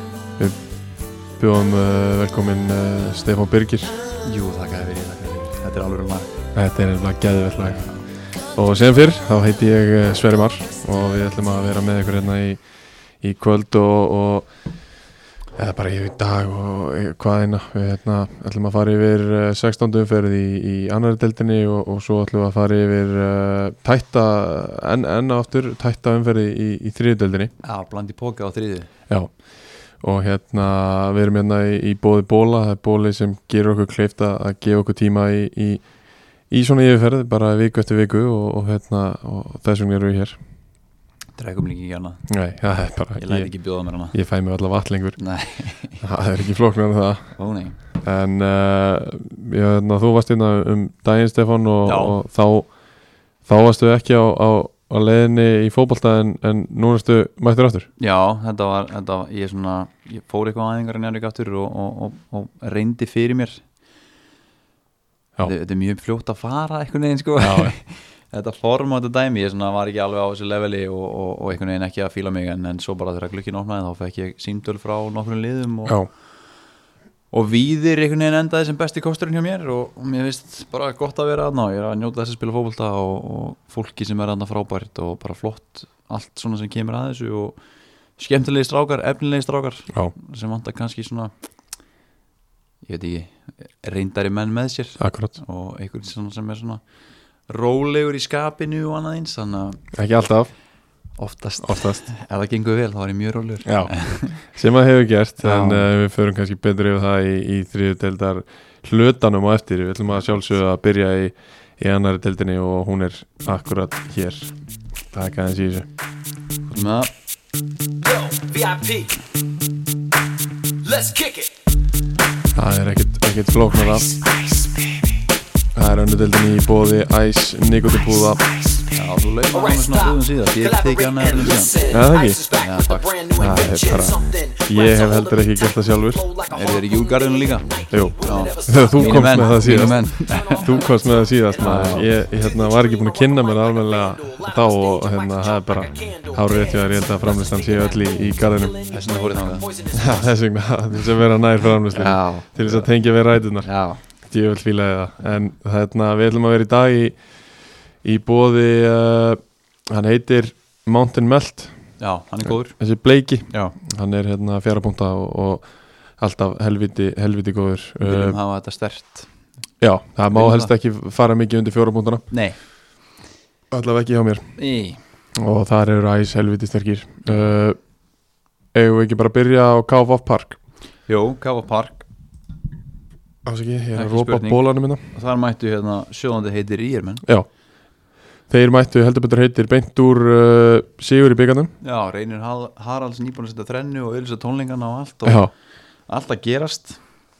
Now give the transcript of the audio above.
Við bjóðum uh, velkomin uh, Stefán Birgir Jú, þakka þér fyrir, þakka þér fyrir. Þetta er alveg lag. Þetta er nefnilega geðveld lag Og sem fyrr, þá heiti ég uh, Sverri Mar og við ætlum að vera með ykkur hérna í, í kvöld og, og eða bara í dag og eh, hvað eina við hérna, ætlum að fara yfir uh, 16. umferð í, í annari deildinni og, og svo ætlum við að fara yfir uh, tætta, enn en aftur tætta umferði í, í þriðu deildinni Já, blandi póka á þriðu. Já, og hérna við erum hérna í, í bóði bóla, það er bóli sem gerur okkur kleifta að gefa okkur tíma í, í, í svona yfirferð, bara viku eftir viku og, og hérna, og þess vegna erum við hér. Dregum líka ekki hana. Nei, það er bara, Ég læt ég, ekki bjóða mér hana. ég fæ mig allavega vatn lengur, Nei, það er ekki flóknar en það. ó nei. En uh, hérna, þú varst hérna um daginn Stefán og, Já. og þá, þá varstu ekki á, á, á leiðinni í fótbolta en, en nú erstu mættur aftur. Já, þetta var, þetta var, ég svona, ég fór eitthvað aðingar en Jarík aftur og, og, og, og reyndi fyrir mér. Já. Þetta, þetta er mjög fljótt að fara eitthvað neginn, sko. Já, þetta form á þetta dæmi, ég svona var ekki alveg á þessu leveli og, og, og eitthvað neginn ekki að fíla mig en, en svo bara þegar glukkin opnaði þá fekk ég símdöl frá nokkrum liðum og, já, og víðir einhvern veginn endaði sem besti kosturinn hjá mér og, og mér finnst bara gott að vera aðna og ég er að njóta þess að spila fókbalta og, og fólki sem er aðna frábært og bara flott allt svona sem kemur að þessu og skemmtilegi strákar, efnilegi strákar já, sem vantar kannski svona ég veit ekki reyndari menn með sér akkurat. og einhvern svona sem er svona rólegur í skapinu og annað eins þannig að Ekki alltaf, oftast, oftast. ef það gengur vel þá er ég mjög rólegur Já, sem að hefur gert Já. en uh, við förum kannski betur yfir það í, í þriðudeldar hlutanum og eftir við ætlum að sjálfsögða að byrja í, í annari deldinni og hún er akkurat hér Takk aðeins í þessu Hvað með það? VIP. Let's kick it. Það er ekkit, ekkit flóknar af Það er önnu deldinni í bóði Æs, Nikotipúða Já, þú leiðum Alright, með svona stop. húðum síðast ég Collaborate tekið hann and eða síðan Já, það ekki. listen. Ice is back Já, with a fuck. brand new Já, það er invention, bara- something. Ég hef heldur ekki gert það sjálfur Eru þeir í Júgarðinu líka? Jú, Já. þú Mínir komst menn, með það mínir síðast menn. Þú komst með það síðast maður. Ég, ég hérna, var ekki búin að kynna mér alveglega þá og hérna, það er bara hárið rétt hjá þér, ég held að framlistan sé öll í, í garðinum Þess vegna fór ég þangað Já, þess vegna, til þess að vera nær framlislu Já. til þess að tengja við rætunar Já, ég vil fílaði það, en þarna við ætlum að vera í dag í, í bóði uh, hann heitir Mountain Melt, já, hann er góður þessi bleiki Já, hann er hérna fjarapunta og, og alltaf helviti, helviti góður við viljum uh, hafa þetta stert já, það má viljum helst það. ekki fara mikið undir fjórapuntana, Nei allavega ekki hjá mér Í og þar eru æs helviti sterkir uh, eigum við ekki bara að byrja á KFF Park Jó, Kafa Park ásaki, ég er Ekki að rópa spurning. bólanum minna Þar mættu hérna sjóðandi heitir Írmenn Já Þeir mættu heldur betur heitir beint úr uh, Sigur í byggandum Já, Reynir Har Haralds nýbúin að setja þrennu og auðvitað tónlingana og allt og já, allt að gerast